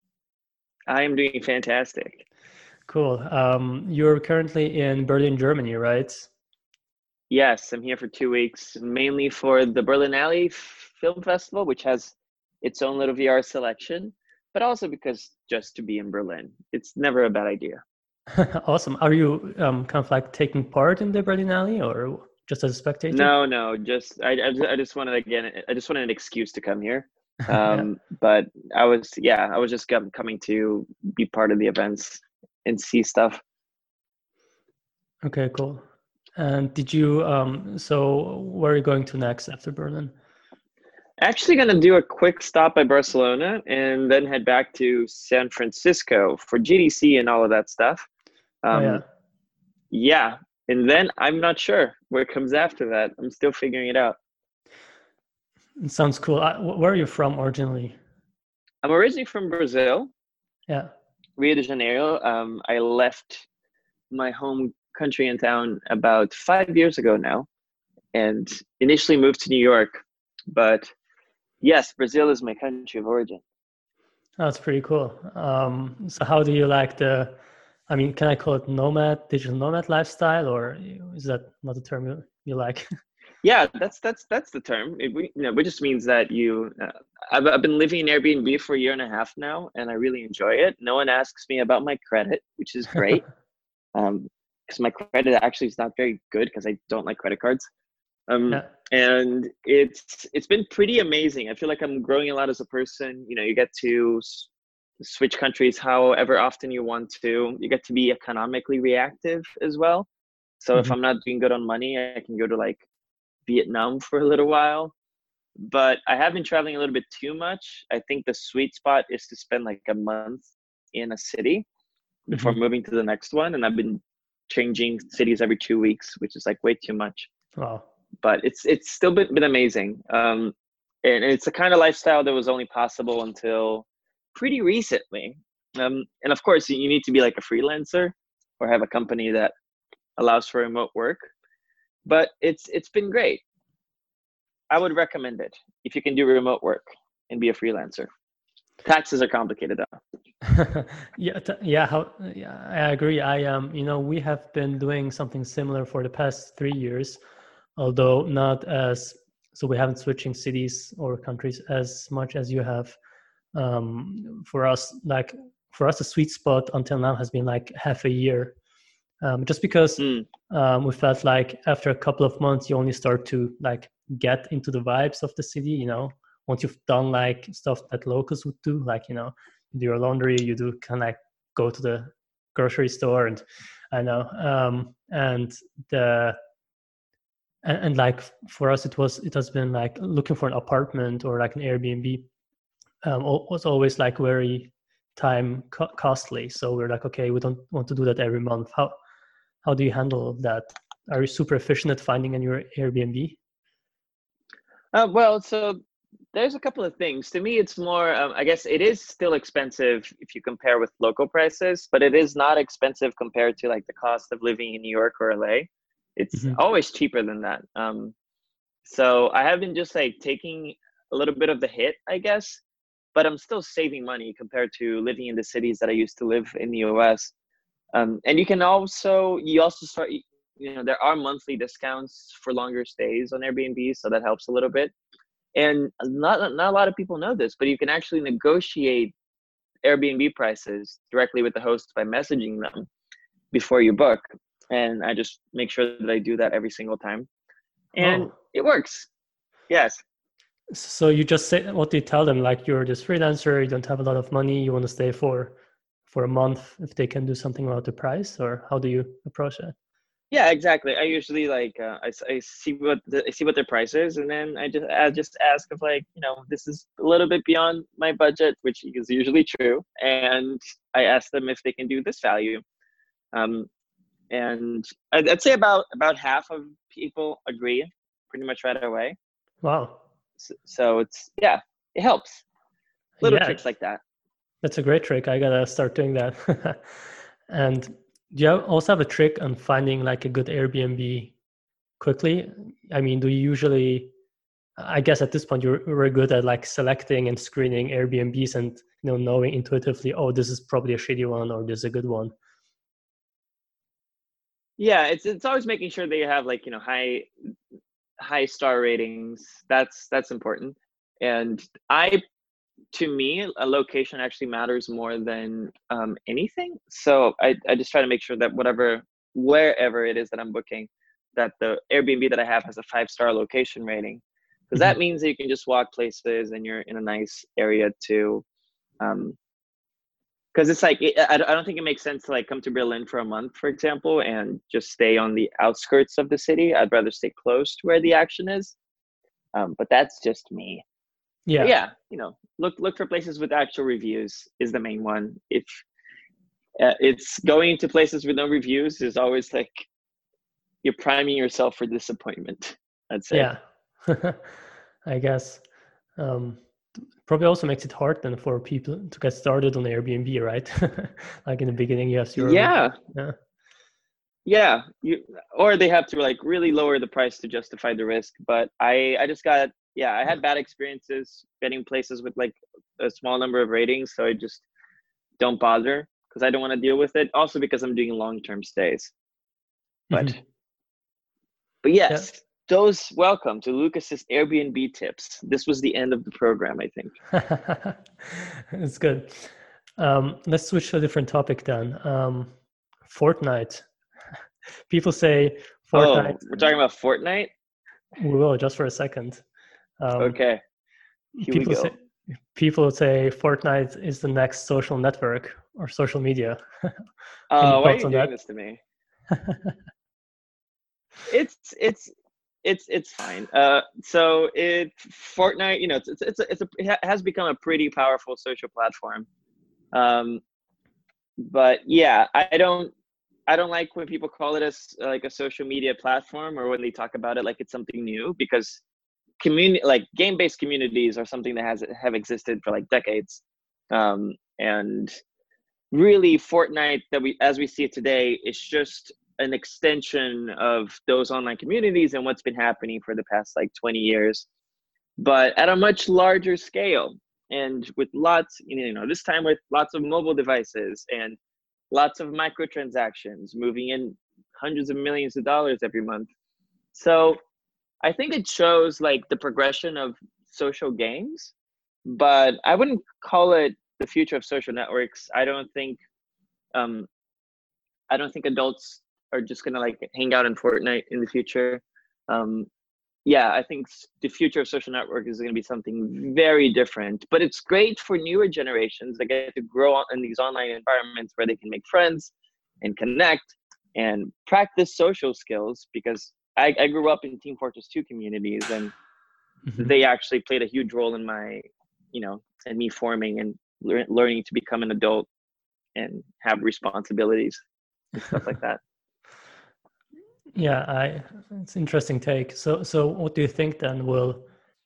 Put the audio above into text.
I am doing fantastic. Cool. Um, you're currently in Berlin, Germany, right? Yes, I'm here for two weeks, mainly for the Berlinale Film Festival, which has its own little VR selection, but also because just to be in Berlin, it's never a bad idea. awesome. Are you um, kind of like taking part in the Berlinale or just as a spectator? No, no. Just I, I, just wanted again. I just wanted an excuse to come here. Um, yeah. But I was, yeah, I was just coming to be part of the events and see stuff. Okay, cool. And did you? Um, so where are you going to next after Berlin? Actually, going to do a quick stop by Barcelona and then head back to San Francisco for GDC and all of that stuff. Um, oh, yeah. Yeah, and then I'm not sure what comes after that. I'm still figuring it out. It sounds cool. Where are you from originally? I'm originally from Brazil. Yeah. Rio de Janeiro. Um, I left my home country and town about five years ago now, and initially moved to New York. But yes, Brazil is my country of origin. That's pretty cool. Um, so, how do you like the I mean, can I call it nomad, digital nomad lifestyle, or is that not the term you, you like? yeah, that's that's that's the term. It, you know, it just means that you. Uh, I've I've been living in Airbnb for a year and a half now, and I really enjoy it. No one asks me about my credit, which is great, um, because my credit actually is not very good because I don't like credit cards. Um, yeah. and it's it's been pretty amazing. I feel like I'm growing a lot as a person. You know, you get to switch countries however often you want to. You get to be economically reactive as well. So mm-hmm. if I'm not doing good on money, I can go to like Vietnam for a little while. But I have been traveling a little bit too much. I think the sweet spot is to spend like a month in a city before mm-hmm. moving to the next one. And I've been changing cities every two weeks, which is like way too much. Wow. But it's it's still been, been amazing. Um, and it's the kind of lifestyle that was only possible until pretty recently. Um, and of course, you need to be like a freelancer or have a company that allows for remote work. But it's it's been great. I would recommend it if you can do remote work and be a freelancer. Taxes are complicated though. yeah, t- yeah, how, yeah, I agree. I um, you know, we have been doing something similar for the past three years, although not as so we haven't switching cities or countries as much as you have um, for us like for us the sweet spot until now has been like half a year um, just because mm. um, we felt like after a couple of months you only start to like get into the vibes of the city you know once you've done like stuff that locals would do like you know you do your laundry you do kind of like go to the grocery store and i know um, and the and, and, like for us it was it has been like looking for an apartment or like an airbnb um, was always like very time co- costly. So we're like, okay, we don't want to do that every month. How how do you handle that? Are you super efficient at finding in your Airbnb? Uh, well, so there's a couple of things. To me, it's more. Um, I guess it is still expensive if you compare with local prices, but it is not expensive compared to like the cost of living in New York or LA. It's mm-hmm. always cheaper than that. Um, so I have been just like taking a little bit of the hit, I guess, but I'm still saving money compared to living in the cities that I used to live in the US. Um, and you can also you also start you know there are monthly discounts for longer stays on Airbnb, so that helps a little bit. And not not a lot of people know this, but you can actually negotiate Airbnb prices directly with the host by messaging them before you book. And I just make sure that I do that every single time, and oh. it works. Yes. So you just say what do you tell them? Like you're this freelancer, you don't have a lot of money, you want to stay for for a month if they can do something about the price, or how do you approach it? Yeah, exactly. I usually like uh, I, I see what the, I see what their price is, and then I just I just ask if like you know this is a little bit beyond my budget, which is usually true, and I ask them if they can do this value. Um, and I'd, I'd say about about half of people agree pretty much right away. Wow so, it's yeah it helps little yeah. tricks like that that's a great trick i gotta start doing that and do you also have a trick on finding like a good airbnb quickly i mean do you usually I guess at this point you're very good at like selecting and screening Airbnbs and you know knowing intuitively, oh, this is probably a shitty one or this is a good one. Yeah, it's it's always making sure that you have like you know high high star ratings. That's that's important. And I, to me, a location actually matters more than um, anything. So I I just try to make sure that whatever wherever it is that I'm booking, that the Airbnb that I have has a five star location rating because that mm-hmm. means that you can just walk places and you're in a nice area to um because it's like it, I, I don't think it makes sense to like come to berlin for a month for example and just stay on the outskirts of the city. I'd rather stay close to where the action is. Um, but that's just me. Yeah. but yeah you know look look for places with actual reviews is the main one. If uh, it's going to places with no reviews is always like you're priming yourself for disappointment i'd say. Yeah. I guess. Um, probably also makes it hard then for people to get started on Airbnb, right? like in the beginning, you have. Yeah. Yeah. Yeah, you, or they have to like really lower the price to justify the risk. But I, I just got, yeah, I had bad experiences getting places with like a small number of ratings, so I just don't bother because I don't want to deal with it. Also because I'm doing long term stays. But, mm-hmm. but yes, yeah those welcome to Lucas's Airbnb tips. This was the end of the program, I think. It's good. Um, let's switch to a different topic then. Um, Fortnite. People say oh, Fortnite. Oh, we're talking about Fortnite. We will just for a second. Um, okay. Here people say people say Fortnite is the next social network or social media. Oh, uh, why are you doing that? this to me? it's it's it's it's fine. Uh, so it Fortnite, you know, it's it's it's a, it's a, it has become a pretty powerful social platform. Um, but yeah, I don't I don't like when people call it as like a social media platform or when they talk about it like it's something new because community like game based communities are something that has have existed for like decades. Um, and really Fortnite that we as we see it today is just an extension of those online communities and what's been happening for the past like 20 years. But at a much larger scale and with lots you know this time with lots of mobile devices and lots of microtransactions moving in hundreds of millions of dollars every month. So i think it shows like the progression of social games but i wouldn't call it the future of social networks. I don't think um i don't think adults are just gonna like hang out in Fortnite in the future. Um, yeah, I think the future of social network is going to be something very different. But it's great for newer generations that get to grow in these online environments where they can make friends and connect and practice social skills. Because I, I grew up in Team Fortress 2 communities, and mm-hmm. they actually played a huge role in my, you know, and me forming and le- learning to become an adult and have responsibilities and stuff like that. Yeah, I it's interesting take. So so what do you think then will